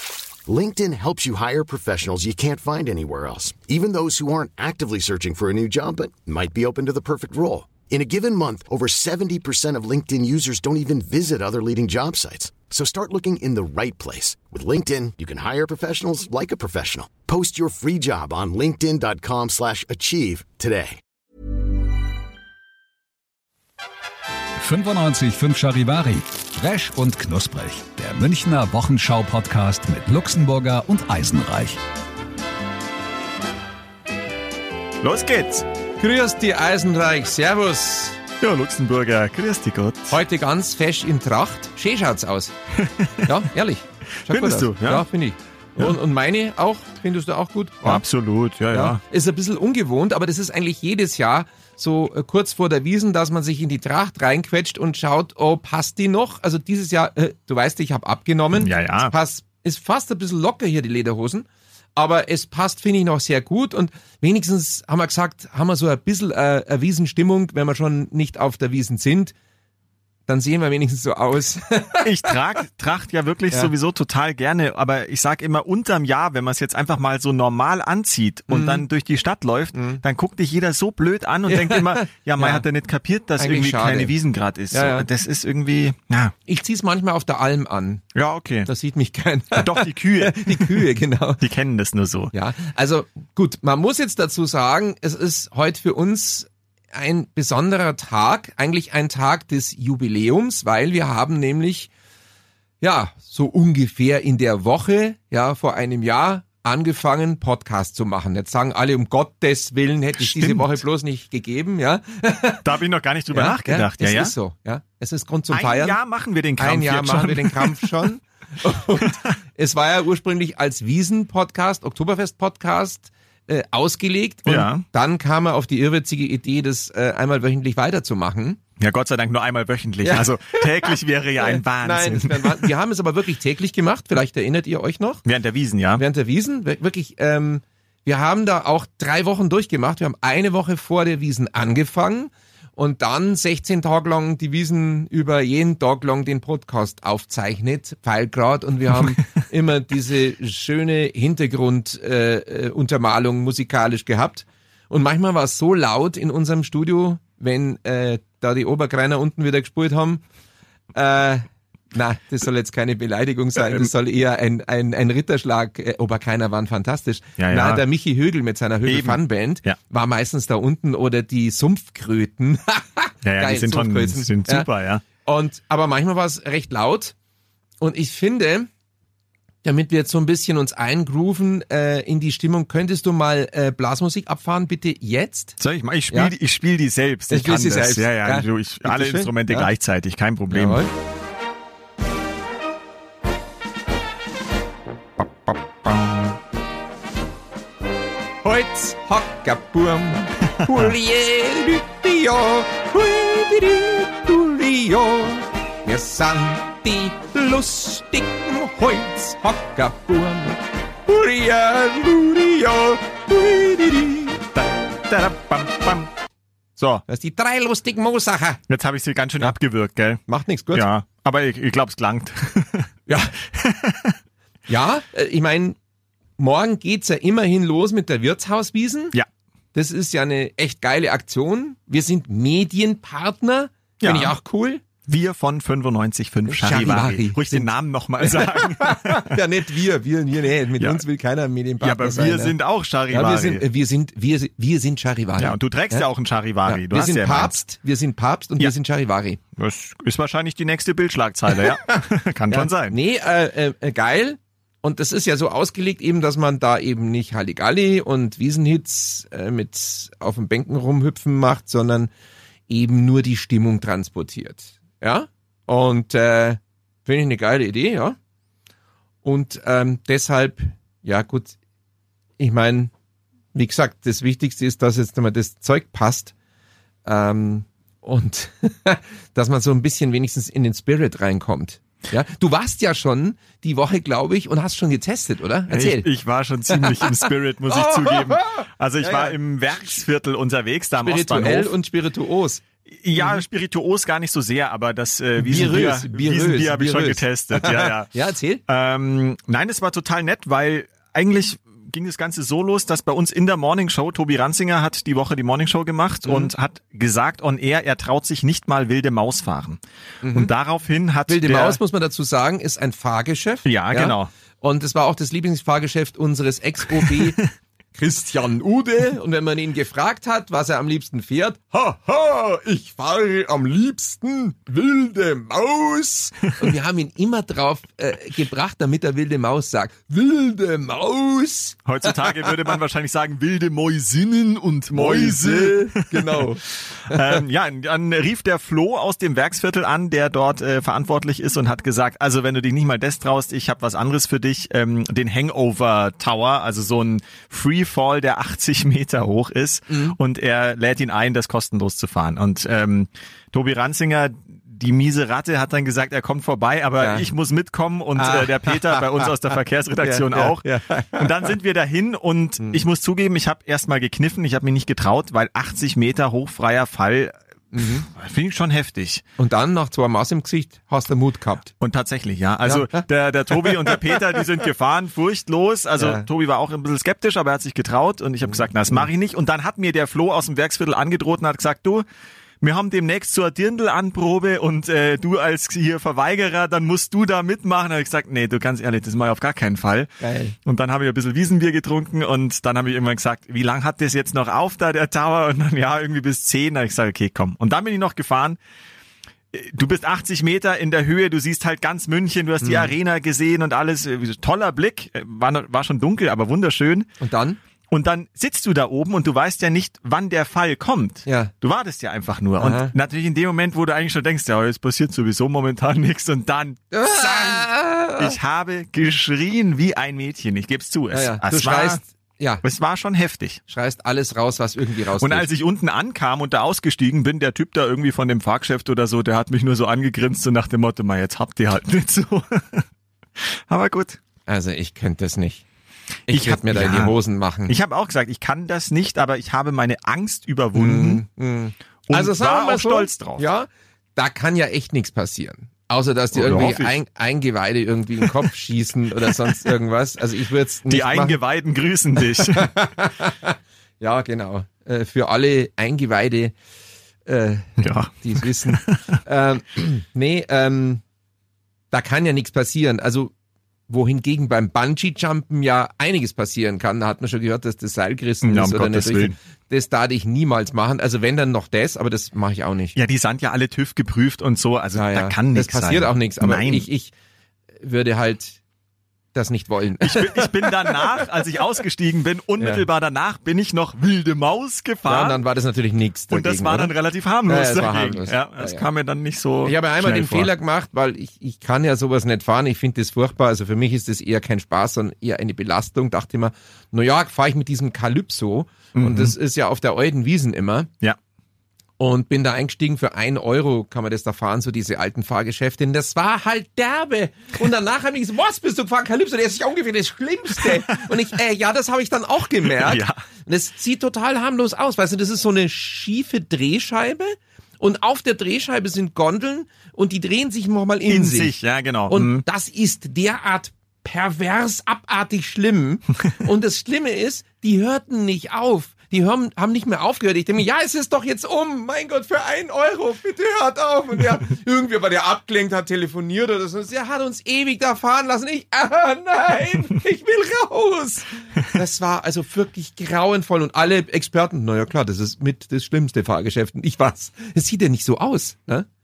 LinkedIn helps you hire professionals you can't find anywhere else, even those who aren't actively searching for a new job but might be open to the perfect role. In a given month, over 70% of LinkedIn users don't even visit other leading job sites. So start looking in the right place. With LinkedIn, you can hire professionals like a professional. Post your free job on linkedin.com/achieve slash achieve today. 95.5 Charivari. Fresh und knusprig. Der Münchner Wochenschau-Podcast mit Luxemburger und Eisenreich. Los geht's! Grüß die Eisenreich, Servus. Ja, Luxemburger, grüß dich Gott. Heute ganz fesch in Tracht. Schön schaut's aus. Ja, ehrlich. Schaut Findest gut aus. du, ja? Ja, bin ich. Und, und meine auch? Findest du auch gut? Absolut, ja, ja. Ist ein bisschen ungewohnt, aber das ist eigentlich jedes Jahr so äh, kurz vor der Wiesen, dass man sich in die Tracht reinquetscht und schaut, oh, passt die noch? Also dieses Jahr, äh, du weißt, ich habe abgenommen. Ja, ja. Es passt, ist fast ein bisschen locker hier, die Lederhosen. Aber es passt, finde ich, noch sehr gut. Und wenigstens haben wir gesagt, haben wir so ein bisschen äh, eine Wiesenstimmung, wenn wir schon nicht auf der Wiesen sind. Dann sehen wir wenigstens so aus. Ich trag Tracht ja wirklich Ja. sowieso total gerne, aber ich sag immer unterm Jahr, wenn man es jetzt einfach mal so normal anzieht Mhm. und dann durch die Stadt läuft, dann guckt dich jeder so blöd an und denkt immer, ja, man Ja. hat ja nicht kapiert, dass Eigentlich irgendwie schade. keine Wiesen grad ist. Ja, So, ja. Das ist irgendwie, ja, Ich zieh's manchmal auf der Alm an. ja okay. Da sieht mich keiner. Doch die Kühe, Die Kühe, genau. die kennen das nur so. Ja, also gut, man muss jetzt dazu sagen, es ist heute für uns ein besonderer Tag, eigentlich ein Tag des Jubiläums, weil wir haben nämlich, ja, so ungefähr in der Woche, ja, vor einem Jahr angefangen, Podcast zu machen. Jetzt sagen alle, um Gottes Willen hätte ich diese Stimmt. Woche bloß nicht gegeben, ja. Da habe ich noch gar nicht drüber ja, nachgedacht. Ja, Ja, es ja. ist so, ja. Es ist Grund zum Ein Feiern. Jahr machen wir den Kampf Ein Jahr jetzt machen schon. wir den Kampf schon. Und es war ja ursprünglich als Wiesen-Podcast, Oktoberfest-Podcast äh, ausgelegt. Und Ja. dann kam er auf die irrwitzige Idee, das äh, einmal wöchentlich weiterzumachen. ja, Gott sei Dank nur einmal wöchentlich. Ja. Also täglich wäre ja ein Nein, das Wahnsinn. wär ein Wahnsinn. wir haben es aber wirklich täglich gemacht. Vielleicht erinnert ihr euch noch. Während der Wiesen, ja. Während der Wiesen, wir- wirklich, ähm, wir haben da auch drei Wochen durchgemacht. Wir haben eine Woche vor der Wiesen angefangen und dann 16 Tage lang die Wiesen über jeden Tag lang den Podcast aufzeichnet, Pfeilgrad. Und wir haben immer diese schöne Hintergrunduntermalung äh, Untermalung musikalisch gehabt. Und manchmal war es so laut in unserem Studio, wenn äh, da die Oberkreiner unten wieder gespult haben. Äh, na, das soll jetzt keine Beleidigung sein, Ähm, das soll eher ein, ein, ein Ritterschlag. Äh, Oberkreiner waren fantastisch. Ja, ja. Na, der Michi Högel mit seiner Högel Eben. Fun Band Ja. war meistens da unten oder die Sumpfkröten. Ja, ja, Geil, die sind, schon, die Sumpfgrößen. sind Ja. super, ja. Und aber manchmal war es recht laut. Und ich finde, damit wir jetzt so ein bisschen uns eingrooven äh, in die Stimmung, könntest du mal äh, Blasmusik abfahren, bitte jetzt? Soll ich mal? Ich Ja. spiele ich spiel die selbst. Ich Ich spiel kann sie das. selbst. Ja, ja, Ja. Du, ich, Bitte alle schön. Instrumente Ja. gleichzeitig, kein Problem. Jawohl. Holz, Hockerburm, Hulie, Lütio, Hulie, Lütio. Wir sind die lustigen Holzhockerburm. Hulie, Lütio, Hulie. Da, da, bam, bam. So, Das sind die drei lustigen Mosacher. jetzt habe ich sie ganz schön abgewürgt, gell? Macht nichts, gut. Ja, aber ich, ich glaube, es klangt. Ja, ja äh, ich meine, morgen geht's ja immerhin los mit der Wirtshauswiesen. Ja. Das ist ja eine echt geile Aktion. Wir sind Medienpartner. Ja. Finde ich auch cool. Wir von 95.5 Charivari. Charivari. Ruhig den Namen nochmal sagen. Ja, nicht wir. Wir, wir nee, mit Ja. uns will keiner Medienpartner ja, aber sein. wir ne? sind auch ja, Charivari. wir sind, äh, wir sind, wir, wir sind Charivari. ja, und du trägst ja, auch einen Ja, Charivari. Du wir hast sind ja Papst, wir sind Papst und Ja. wir sind Charivari. Das ist wahrscheinlich die nächste Bildschlagzeile, ja. kann schon sein. Nee, äh, äh, geil. Und das ist ja so ausgelegt eben, dass man da eben nicht Halligalli und Wiesenhits äh, mit auf den Bänken rumhüpfen macht, sondern eben nur die Stimmung transportiert. Ja? Und äh, finde ich eine geile Idee, ja. Und ähm, deshalb, ja gut, ich meine, wie gesagt, das Wichtigste ist, dass jetzt mal das Zeug passt. Ähm, und dass man so ein bisschen wenigstens in den Spirit reinkommt. Ja, du warst ja schon die Woche, glaube ich, und hast schon getestet, oder? Erzähl. Oh. Ich, ich war schon ziemlich im Spirit, muss ich zugeben. Also ich Ja, war ja. im Werksviertel unterwegs, da am Spirituell Ostbahnhof. und spirituos. Ja, Spirituos gar nicht so sehr, aber das äh, Wiesenbier, Bierös, Bierös, Wiesenbier habe ich schon Bierös. getestet. Ja, ja. Ja, erzähl. Ähm, nein, es war total nett, weil eigentlich ging das Ganze so los, dass bei uns in der Morning Show, Tobi Ranzinger hat die Woche die Morning Show gemacht Mhm. und hat gesagt on air, er traut sich nicht mal wilde Maus fahren. Und daraufhin hat Mhm. Wilde der, Maus, muss man dazu sagen, ist ein Fahrgeschäft. Ja, genau. Und es war auch das Lieblingsfahrgeschäft unseres Ex-OB Christian Ude. Und wenn man ihn gefragt hat, was er am liebsten fährt, haha, ich fahre am liebsten wilde Maus. Und wir haben ihn immer drauf äh, gebracht, damit er wilde Maus sagt. Wilde Maus. heutzutage würde man wahrscheinlich sagen, wilde Mäusinnen und Mäuse. Genau. ähm, ja, dann rief der Flo aus dem Werksviertel an, der dort äh, verantwortlich ist und hat gesagt, also wenn du dich nicht mal das traust, ich habe was anderes für dich, ähm, den Hangover Tower, also so ein Freefall, der 80 Meter hoch ist und er lädt ihn ein, das kostenlos zu fahren. Und ähm, Tobi Ranzinger, die miese Ratte, hat dann gesagt, er kommt vorbei, aber Ja. Ah. ich muss mitkommen und äh, der Peter bei uns aus der Verkehrsredaktion Ja, ja, Hm. auch. ja. Und dann sind wir dahin und ich muss zugeben, ich habe erstmal gekniffen, ich habe mich nicht getraut, weil 80 Meter hochfreier Fall Mhm. pff, finde ich schon heftig. Und dann, nach zwei Maß im Gesicht, hast du Mut gehabt. Und tatsächlich, ja. Also Ja. Der, der Tobi und der Peter, die sind gefahren, furchtlos. Also Ja. Tobi war auch ein bisschen skeptisch, aber er hat sich getraut und ich habe gesagt, na, das mache ich nicht. Und dann hat mir der Flo aus dem Werksviertel angedroht und hat gesagt, du, wir haben demnächst zur Dirndl-Anprobe und äh, du als hier Verweigerer, dann musst du da mitmachen. Da habe ich gesagt, nee, du ganz ehrlich, das mache ich auf gar keinen Fall. Geil. Und dann habe ich ein bisschen Wiesenbier getrunken und dann habe ich irgendwann gesagt, wie lang hat das jetzt noch auf da, der Tower? Und dann, ja, irgendwie bis 10. Da habe ich gesagt, okay, komm. Und dann bin ich noch gefahren. Du bist 80 Meter in der Höhe, du siehst halt ganz München, du hast Mhm. die Arena gesehen und alles. Äh, Toller Blick, Äh, war, noch- war schon dunkel, aber wunderschön. Und dann? Und dann sitzt du da oben und du weißt ja nicht, wann der Fall kommt. Ja. Du wartest ja einfach nur. Aha. Und natürlich in dem Moment, wo du eigentlich schon denkst, ja, jetzt passiert sowieso momentan nichts und dann, Äh. zang, ich habe geschrien wie ein Mädchen. Ich geb's zu. Es, Ja, ja. es Du war, schreist, ja, Es war schon heftig. schreist alles raus, was irgendwie raus Und als ich unten ankam und da ausgestiegen bin, der Typ da irgendwie von dem Fahrgeschäft oder so, der hat mich nur so angegrinst und nach dem Motto, mal jetzt habt ihr halt nicht so. Aber gut. Also ich könnte das nicht. Ich, Ich würd hab- mir da in die ja. Hosen machen. Ich habe auch gesagt, ich kann das nicht, aber ich habe meine Angst überwunden Mhm. und Also war auch stolz drauf. Ja, da kann ja echt nichts passieren. Außer dass dir Oder hoffe irgendwie ich. ein, Eingeweide irgendwie in den Kopf schießen oder sonst irgendwas. Also ich würde es nicht Die machen. Eingeweihten grüßen dich. Ja, genau. Äh, für alle Eingeweide, äh, ja. die es wissen. ähm, nee, ähm, da kann ja nichts passieren. Also wohingegen beim Bungee-Jumpen ja einiges passieren kann. Da hat man schon gehört, dass das Seil gerissen Ja, ist um oder Gottes nicht richtig. Willen. Das darf ich niemals machen. Also wenn dann noch das, aber das mache ich auch nicht. ja, die sind ja alle TÜV geprüft und so, also Ja, ja. da kann nichts Das passiert sein. auch nichts, aber Nein. ich, ich würde halt das nicht wollen. Ich bin, ich bin danach, als ich ausgestiegen bin, unmittelbar danach bin ich noch wilde Maus ja, und gefahren. dann war das natürlich nichts. und das dagegen, war oder? dann relativ harmlos Ja, es war dagegen. harmlos. Ja, das Ja, ja. kam mir dann nicht so. Ich habe einmal schnell den vor. Fehler gemacht, weil ich, ich kann ja sowas nicht fahren. Ich finde das furchtbar. Also für mich ist das eher kein Spaß, sondern eher eine Belastung. Dachte immer, na ja, fahre ich mit diesem Calypso. Mhm. Und das ist ja auf der alten Wiesen immer. Ja. Und bin da eingestiegen für ein Euro, kann man das da fahren, so diese alten Fahrgeschäfte. Und das war halt derbe. Und danach habe ich gesagt, was bist du gefahren, Kalypso? Das ist ja ungefähr das Schlimmste. Und ich, äh, ja, das habe ich dann auch gemerkt. Ja. Und es sieht total harmlos aus. Weißt du, das ist so eine schiefe Drehscheibe. Und auf der Drehscheibe sind Gondeln und die drehen sich nochmal in, in sich, ja, genau. und Mhm. das ist derart pervers, abartig schlimm. Und das Schlimme ist, die hörten nicht auf. Die haben, haben nicht mehr aufgehört. Ich denke mir, ja, es ist doch jetzt um. Mein Gott, für einen Euro, bitte hört auf. Und ja, irgendwer war der abgelenkt, hat telefoniert oder so. Der hat uns ewig da fahren lassen. Ich, ah, nein, ich will raus. Das war also wirklich grauenvoll. Und alle Experten, naja, klar, das ist mit das schlimmste Fahrgeschäft. Und Ich weiß, es sieht ja nicht so aus, ne?